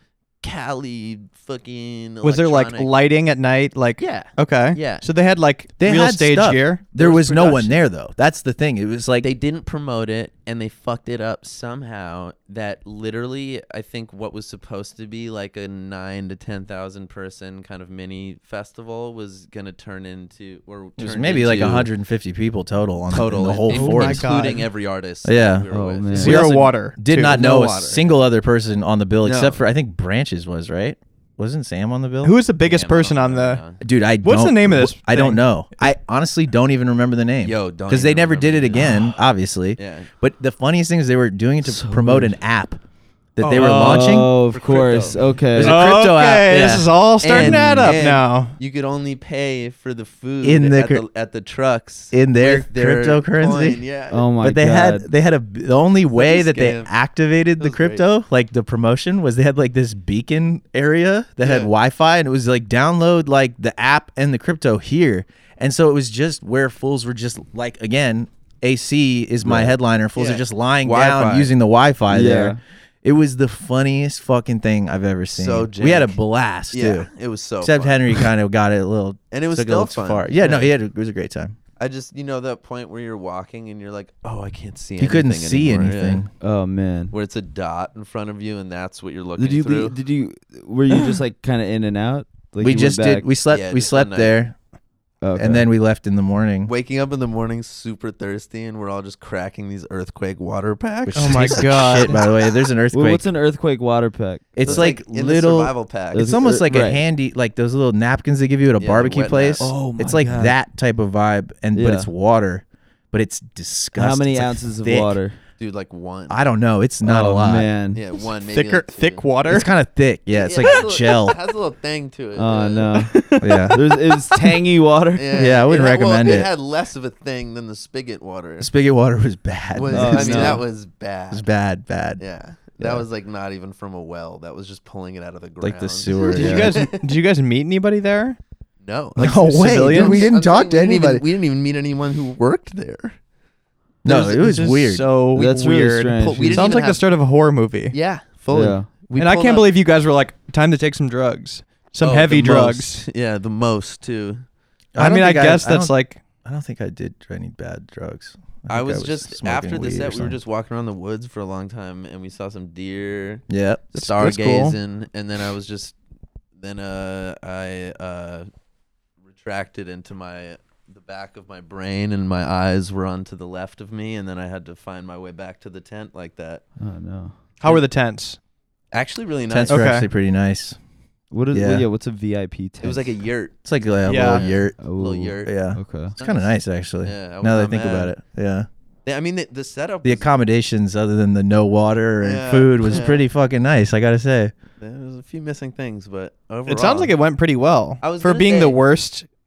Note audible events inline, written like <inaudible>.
Cali fucking. Was there like electronic- lighting at night? Like yeah. Okay. Yeah. So they had like They real had stage stuff. gear. there, There was, was no one production. there though. That's the thing. It was like they didn't promote it and they fucked it up somehow that literally i think what was supposed to be like a 9 to 10,000 person kind of mini festival was going to turn into or it was turned maybe like into 150 people total on total total Oh the in- whole in- Oh my forest. God. including every artist Yeah. that we were Oh, with. man. So we Zero also water. Did too. not know No a water. single other person on the bill No. except for I think Branches was right. Wasn't Sam on the bill? Who was the biggest Damn, I don't person on know. the? Dude, I What's don't- the name of this I don't thing? know. I honestly don't even remember the name. Yo, don't because they even never did it remember. again, obviously. yeah But the funniest thing is they were doing it to So promote weird. an app that they were Oh. launching. Oh, of For course. crypto. Okay. There's a crypto okay, app, yeah. This is all starting And- to add up and now. you could only pay for the food In the at, cr- the, at the trucks in their with their cryptocurrency? coin, yeah oh my god. but they had they had a the only way that they scam. activated the was great. crypto like the promotion was they had like this beacon area that had Yeah. wi-fi and it was like download like the app and the crypto here and so it was just where fools were just like again ac is my headliner fools are Yeah. just lying down Wi-Fi. using the wi-fi Yeah. there it was the funniest fucking thing i've ever seen So we had a jank. blast yeah too it was so except fun. henry kind of got it a little and it was took a still little fun far yeah, no he had a, it was a great time I just you know that point where you're walking and you're like, oh, I can't see. he couldn't anything see anymore," yeah. anything Oh man. Where it's a dot in front of you and that's what you're looking Did you? through. Did you? Were you just like kind of in <laughs> and out? Like we you went just did. back- We slept. Yeah, we just one slept night. there, Okay. and then we left in the morning. Waking up in the morning super thirsty and we're all just cracking these earthquake water packs. which <laughs> Oh <laughs> my tastes like God. Shit, by the way, there's an Well, earthquake. what's an earthquake water pack? it's Those, like, in the little. survival pack. Those It's are- almost like a right. handy, like those little napkins they give you at a Yeah, the barbecue wet place. nap. Oh my it's like God. that type of vibe, and Yeah. but it's water, but it's disgusting. How many It's, like, ounces thick. of water? dude, like one. I don't know. It's not a oh, lot. Man. yeah, one. Maybe Thicker, like two. thick water. It's kind of thick. Yeah, it's Yeah, like has a little- <laughs> gel. Has a little thing to it. Oh <laughs> dude. no. yeah. <laughs> There's it was tangy water. uh, <laughs> Yeah, I wouldn't had- well, recommend It it. had less of a thing than the spigot water. Spigot water was bad. Was- man. I Oh, mean, no. that was it bad. was bad, bad. Yeah. That Yeah. was like not even from a well. That was just pulling it out of the ground. Like the sewer, did you yeah. guys <laughs> did you guys meet anybody there? <laughs> <laughs> No. Like No way, civilians? dude, we didn't talk to we didn't even- anybody. we didn't even meet anyone who worked there. No, There's- it was it's just weird. So That's really weird. strange. Pull- we didn't Sounds even like the have- start of a horror movie. Yeah. Fully. Yeah. We and I pulled can't up- believe you guys were like, time to take some drugs, some Oh, heavy the <laughs> drugs. most. Yeah, the most too. I, don't mean, I think guess I that's don't- like I don't think I did any bad drugs. think I was, just smoking after the weed or set. We were something. just walking around the woods for a long time, and we saw some deer, yeah. stargazing, that's cool. and then I was just then uh I uh retracted into my the back of my brain, and my eyes were on to the left of me, and then I had to find my way back to the tent like that. Oh no. how were the tents? Actually, really nice. Tents were Okay. actually pretty nice. What is? Yeah. Yeah. What's a VIP tent? It was like a yurt, It's like a little Yeah. yurt. oh, little yurt. Yeah. Okay. It's kind of nice actually. Yeah. was now that I not think mad. about it. Yeah. Yeah, I mean, the, the setup. The was- accommodations other than the no water and Yeah, food was yeah. pretty fucking nice, I got to say. there was a few missing things, but overall, It sounds like it went pretty well I was for gonna being say- the worst.